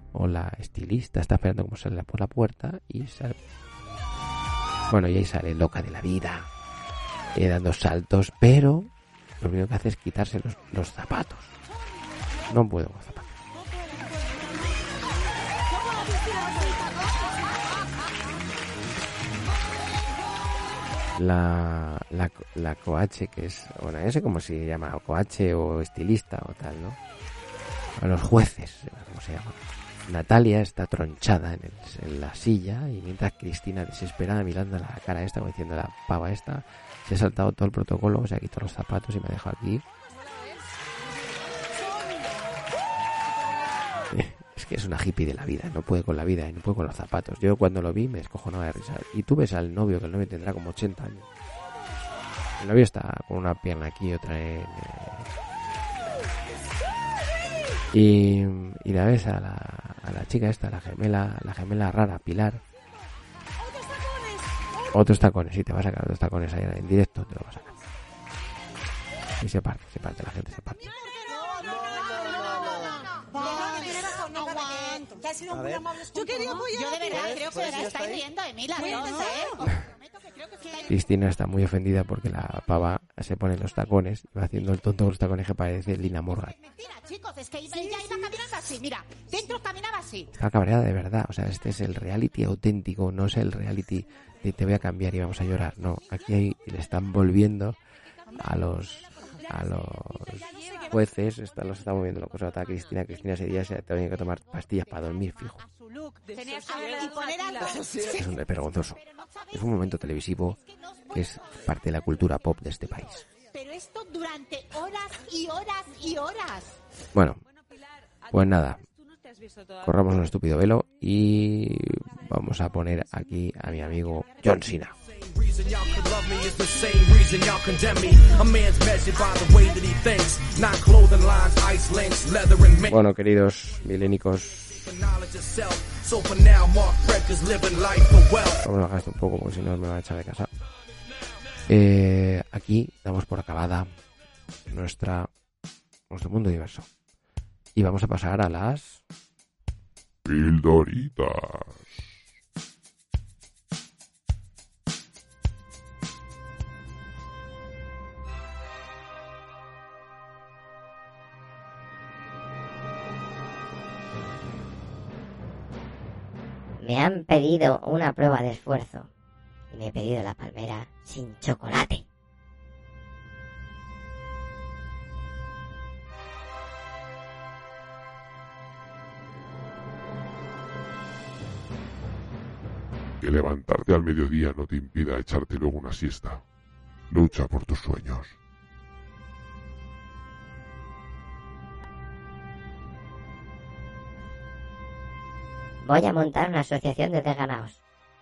o la estilista, está esperando como sale por la puerta y sale. Bueno, y ahí sale loca de la vida, eh, dando saltos, pero lo único que hace es quitarse los, los zapatos. No puedo con zapatos. La, la, la coache, que es, bueno, ese como se llama, o coache o estilista o tal, ¿no? A los jueces, ¿cómo se llama? Natalia está tronchada en, el- en la silla y mientras Cristina desesperada mirando la cara esta, como diciendo la pava esta, se ha saltado todo el protocolo, se ha quitado los zapatos y me ha dejado aquí. Es que es una hippie de la vida, no puede con la vida y no puede con los zapatos. Yo cuando lo vi me descojonaba de risa. Y tú ves al novio, que el novio tendrá como 80 años. El novio está con una pierna aquí y otra en... eh, Y, y la ves a la, a la chica esta, la gemela, la gemela rara, Pilar. Otros tacones, sí, te va a sacar otros tacones ahí en directo, te lo va a sacar. Y se parte, se parte, la gente se parte. Cristina está muy ofendida porque la pava se pone los tacones y va haciendo el tonto con los tacones que parece Lina Morgan. Mentira, chicos, es que ella iba caminando así, mira, dentro caminaba así. Está cabreada de verdad. O sea, este es el reality auténtico, no es el reality de te voy a cambiar y vamos a llorar. No, aquí hay- le están volviendo a los a los jueces, está, los está moviendo locos. Ahora está Cristina, Cristina ese día se tenía que tomar pastillas para dormir fijo. Es un vergonzoso. Es un momento televisivo que es parte de la cultura pop de este país. Pero esto durante horas y horas y horas. Bueno, pues nada. Corramos un estúpido velo y vamos a poner aquí a mi amigo John Cena. reason y'all could love me is the same reason y'all condemn me. A man's measured by the way that he thinks, not clothing lines, ice links, leather and mint. Bueno, queridos milénicos, For knowledge itself. So for now, Mark Frederick's living life for wealth. vamos a bajar esto un poco porque si no me van a echar de casa. Eh, aquí damos por acabada nuestra nuestro mundo diverso. Y vamos a pasar a las Pildoritas. Me han pedido una prueba de esfuerzo y me he pedido la palmera sin chocolate. Que levantarte al mediodía no te impida echarte luego una siesta. Lucha por tus sueños. Voy a montar una asociación de desganados,